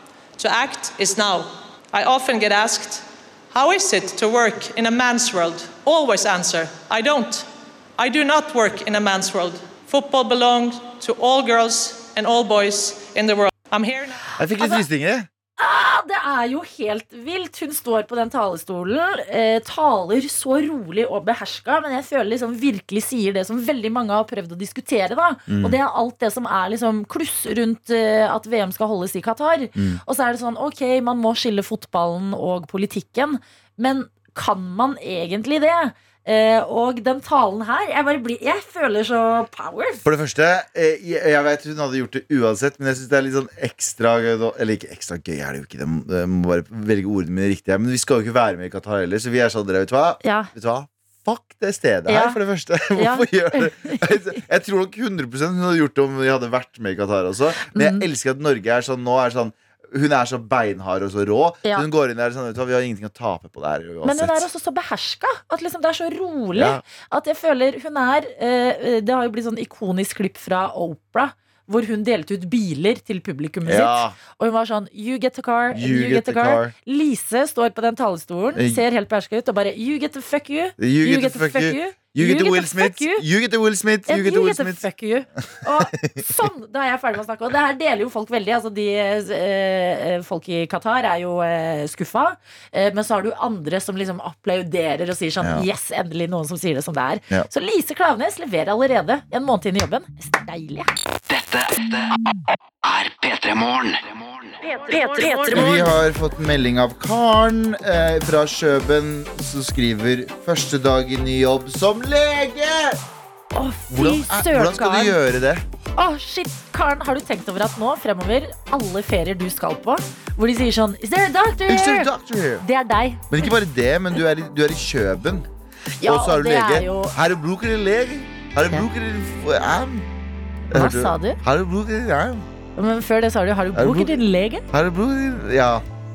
to act is now. I often get asked, How is it to work in a man's world? Always answer, I don't. I do not work in a man's world. Football belongs to all girls and all boys in the world. I'm here now. Jeg fikk litt Altså- frysninger. jeg. Ja, det er jo helt vilt. Hun står på den talerstolen, eh, taler så rolig og beherska, men jeg føler liksom virkelig sier det som veldig mange har prøvd å diskutere, da. Og det er alt det som er liksom kluss rundt eh, at VM skal holdes i Qatar. Og så er det sånn, ok, man må skille fotballen og politikken, men kan man egentlig det? Eh, og den talen her, jeg bare blir Jeg føler så power. For det første, eh, jeg, jeg vet hun hadde gjort det uansett, men jeg syns det er litt sånn ekstra gøy nå- Eller ikke ekstra gøy, er det jo ikke. Det må, jeg må bare velge ordene mine riktig. her, Men vi skal jo ikke være med i Qatar heller, så vi er sånn dere, vet du hva? Ja. Vet du hva? Fuck det stedet Ja. her, for det første. Ja. Hvorfor gjør det? Jeg, jeg tror nok 100 hun hadde gjort det om vi hadde vært med i Qatar også. Men Mm. jeg elsker at Norge er sånn nå er sånn Hun er så beinhard og så rå. Ja. Så hun går inn der og sånn, vet du hva, vi har ingenting å tape på det her Men hun er uansett. også så beherska. At liksom det er så rolig. Ja. At jeg føler hun er eh, Det har jo blitt sånn ikonisk klipp fra Opera. Hvor hun delte ut biler til publikummet Ja. sitt. Og hun var sånn You get the car, and you, get, the car. Lise står på den talerstolen, Eh. ser helt beherska ut og bare You get the fuck you. You, get, the fuck, you. You, get, the Will fuck Smith. you. You get the Will Smith. And You get the Will the Smith. fuck you. Og sånn, da er jeg ferdig med å snakke. Og det her deler jo folk veldig. Altså, de eh, folk i Qatar er jo eh, skuffa. Eh, men så har du andre som liksom applauderer og sier sånn Ja. Yes, endelig noen som sier det som det er. Ja. Så Lise Klaveness leverer allerede en måned inn i jobben. Deilig. Dette er P3 Morgen. Vi har fått melding av Karen eh, fra Kjøben som skriver første dag i ny jobb som lege! Å, fy Hvordan, er, hvordan søren, skal du Karen. gjøre det? Å, shit, Karen, har du tenkt over at nå fremover, alle ferier du skal på, hvor de sier sånn Is there a doctor Is there a here? doctor here? Det er deg. Men ikke bare det, men du er i, du er i Kjøben. Ja, og så er du det lege. er jo- Her er bruker i lege. Her er Ja. bruker i f- arm. Hva Hørte sa du? Her er bruker i arm. Men før det sa du har du Er det brukt blod? din lege? Har du brukt din Ja.